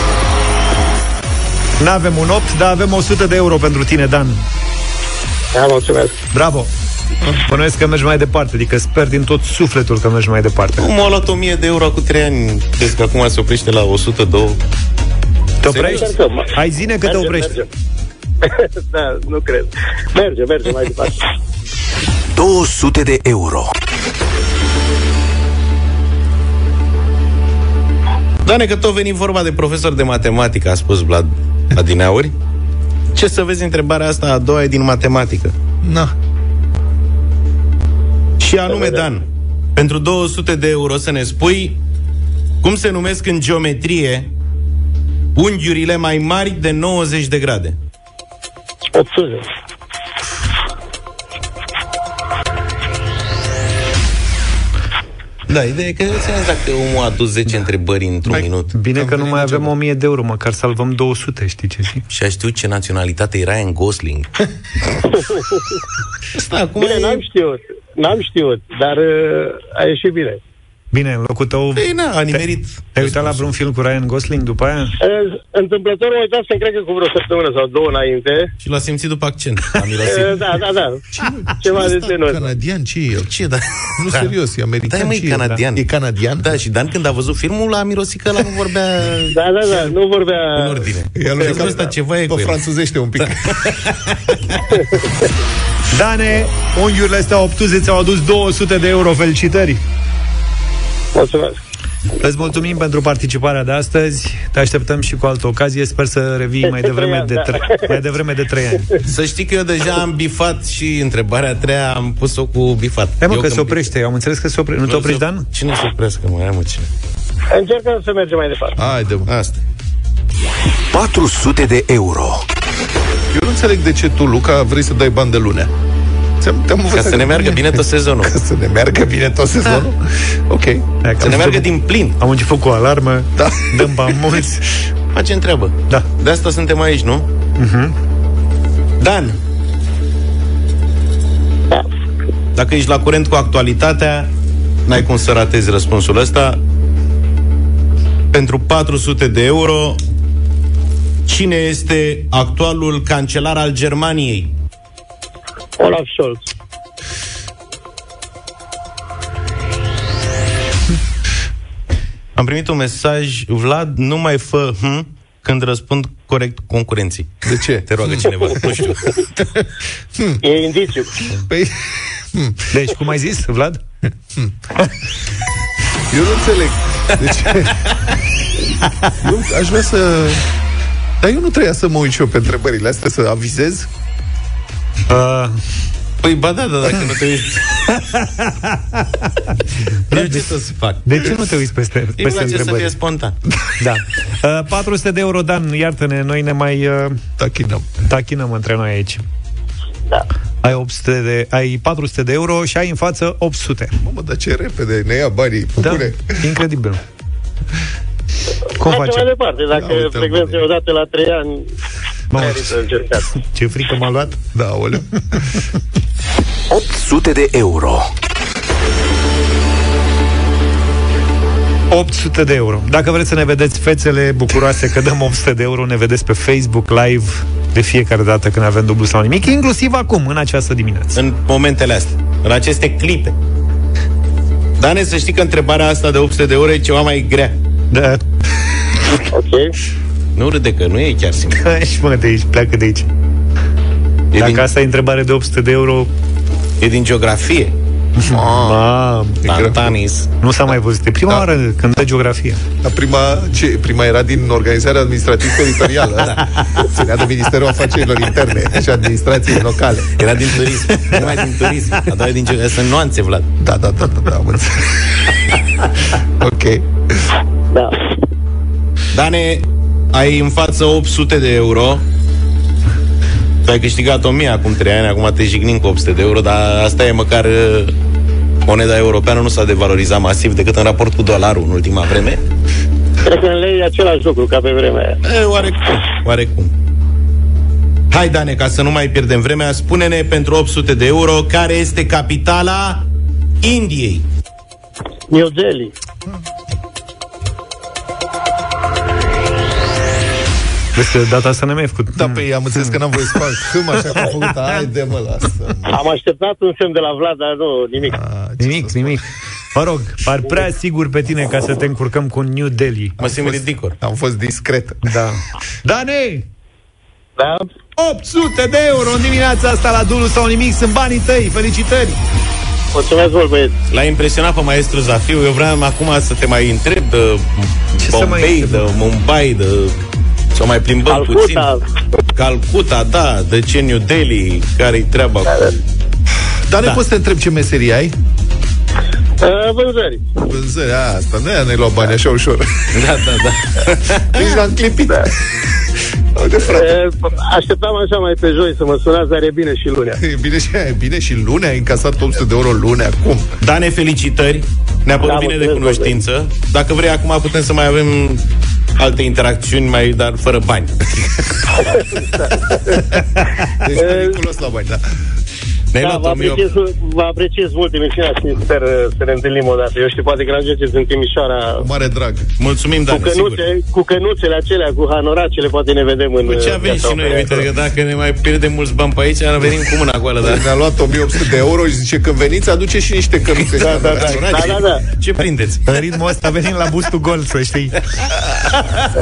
N-avem un 8, dar avem 100 de euro pentru tine, Dan Da, mulțumesc. Bravo Bănuiesc că mergi mai departe Adică sper din tot sufletul că mergi mai departe Cum a luat 1000 de euro cu 3 ani? Crezi că acum se oprește la 102? Te oprești? Încercăm. Hai zine că te Merge, oprești merge. da, nu cred. Merge, merge mai departe. 200 de euro. Dane, că tot veni vorba de profesor de matematică, a spus Vlad Adineauri. Ce să vezi întrebarea asta a doua e din matematică. Na. Și anume, Dan, pentru 200 de euro să ne spui cum se numesc în geometrie unghiurile mai mari de 90 de grade. 800. Da, ideea e că nu înțeles dacă omul a adus 10 întrebări într-un minut. Bine Am că nu venit mai în avem 1000 de euro, măcar salvăm 200, știi ce zic? Și a știut ce naționalitate era în Gosling. Asta acum Bine, e... n-am știut. N-am știut, dar uh, a ieșit bine. Bine, în locul tău... Păi, na, a nimerit. Te-ai uitat la vreun film cu Ryan Gosling după aia? Uh, Întâmplător mă uitasem, cred că cu vreo săptămână sau două înainte. Și l-a simțit după accent. A mirosit. Uh, Da, da, da. Ceva de genul ăsta. Canadian, ce e el? Ce, da? Nu, Da. serios, e american. Da, măi, ce e? canadian. E canadian? Da, și Dan când a văzut filmul a mirosit că ăla nu vorbea Da, da, da, nu vorbea... în ordine. E al lui Zic, ăsta ceva e cu Pe el. franțuzește un pic. Dane, unghiurile astea obtuze ți-au adus 200 de euro. Felicitări! Mulțumesc. Îți mulțumim pentru participarea de astăzi. Te așteptăm și cu altă ocazie. Sper să revii mai devreme ani, de, da. tre- mai devreme de 3 ani. Să știi că eu deja am bifat și întrebarea a treia am pus-o cu bifat. Hai mă, Eu că când se oprește. Am înțeles că se oprește. Nu te oprești, Dan? Cine se oprească, mă? Hai, mă, cine? Încercăm să mergem mai departe. Haide, mă. Asta. 400 de euro. Eu nu înțeleg de ce tu, Luca, vrei să dai bani de lunea. Ți-am, te-am Ca învățat să ne că- meargă bine tot sezonul. Ca să ne meargă bine tot sezonul? Ok. Hai, că Să am ne meargă început- din plin. Am început cu o alarmă, Da. dăm bani mulți. Facem treabă. Da. De asta suntem aici, nu? Dan. Dacă ești la curent cu actualitatea, n-ai cum să ratezi răspunsul ăsta. Pentru 400 de euro, cine este actualul cancelar al Germaniei? Olaf Scholz. Am primit un mesaj, Vlad, nu mai fă hm când răspund corect concurenții. De ce? Te roagă cineva, nu știu. E indiciu. Păi, Deci, cum ai zis, Vlad? eu nu înțeleg. De ce? Eu aș vrea să... Dar eu nu trebuia să mă uit și eu pe întrebările astea, să avizez. Uh, Păi ba da, da, dacă nu te uiți. Eu ce să fac? de ce nu te uiți peste, Îmi peste place să fie întrebări? spontan. Da. Uh, 400 de euro, Dan, iartă-ne, noi ne mai uh, Tachinăm. tachinăm între noi aici. Da. Ai, 800 de, ai 400 de euro și ai în față 800. Mamă, dar ce repede ne ia banii. Da, Bune. incredibil. Cum Mergem mai facem? departe. Dacă Ia uite-l, frecvența bă, e odată la trei ani, Mamă, merită încercat. ce frică m-a luat. Da, oleu. 800 de euro. 800 de euro. Dacă vreți să ne vedeți fețele bucuroase că dăm 800 de euro, ne vedeți pe Facebook Live de fiecare dată când avem dublu sau nimic, inclusiv acum, în această dimineață. În momentele astea, în aceste clipe. Dane, să știi că întrebarea asta de 800 de euro e ceva mai grea. Da. Ok. Nu râde că nu e chiar simplu. și pune de aici, pleacă de aici. E, Dacă din, asta e întrebare de 800 de euro, e din geografie. mam, Tantanis. nu s-a mai văzut. E prima Da. oară când dă geografie. Dar prima, ce, prima era din organizarea administrativ-teritorială. Da. Ținea de Ministerul Afacerilor Interne și administrației locale. Era din turism. Numai din turism. A doua e din geografie. Sunt nuanțe, Vlad. Da, da, da, da, da am înțeles. ok. Da. Dane, ai în față 800 de euro. Tu ai câștigat 1000 acum 3 ani, acum te jignim cu 800 de euro, dar asta e măcar uh, moneda europeană nu s-a devalorizat masiv decât în raport cu dolarul în ultima vreme. Cred că în lei e același lucru ca pe vremea aia. E, oarecum, oarecum. Hai, Dane, ca să nu mai pierdem vremea, spune-ne pentru 800 de euro care este capitala Indiei. New Delhi. Vezi că data asta n-am mai făcut. Da, pe am înțeles că n-am voie să fac hâm așa că am făcut. Haide, mă, lasă. Am așteptat un semn de la Vlad, dar nu, nimic. A, ce Nimic, să nimic. Mă rog, par prea sigur pe tine ca să te încurcăm cu New Delhi. Mă simt ridicol. spun? Am fost discret. Da. Dane, Da? 800 de euro în dimineața asta la dublu sau nimic sunt banii tăi. Felicitări! Mulțumesc mult, băieți. L-a impresionat pe maestru Zafiu. Eu vreau acum să te mai întreb de Ce să mai Bombay, întreb? de Mumbai, de... Să o mai plimbăm puțin. Calcuta. Calcuta, da, de ce New Delhi, care-i treaba cu... Dar ne Da. poți să te întreb ce meserie ai? Uh, vânzări. Vânzări, a, asta nu e ne luat bani așa ușor. Da, da, da. Nici l-am clipit. Da. Uite, frate. Uh, așteptam așa mai pe joi să mă sunați, dar e bine și lunea. E bine și e bine și luni ai încasat 800 de euro luni acum. Dane, felicitări. Ne-a părut Da, bine de mulțumesc, cunoștință. Dacă vrei, acum putem să mai avem alte interacțiuni, mai dar fără bani. Deci periculos la bani, da. Ne-ai Da, luat vă 1008. apreciez, vă apreciez mult emisiunea și sper uh, să ne întâlnim o dată. Eu știu, poate când ajungeți în Timișoara Cu mare drag. Mulțumim, cu, Dane, sigur. cănuțe, cu cănuțele acelea, cu hanoracele, poate ne vedem în Cu ce uh, avem viața și noi, oferă. uite, că dacă ne mai pierdem mulți bani pe aici, venim cu mâna goală, dar... Ne-a luat 1800 de euro și zice când veniți aduce și niște căruțe. Da, da, da, da, da, da. Ce prindeți? În ritmul ăsta venim la bustul gol, să știi.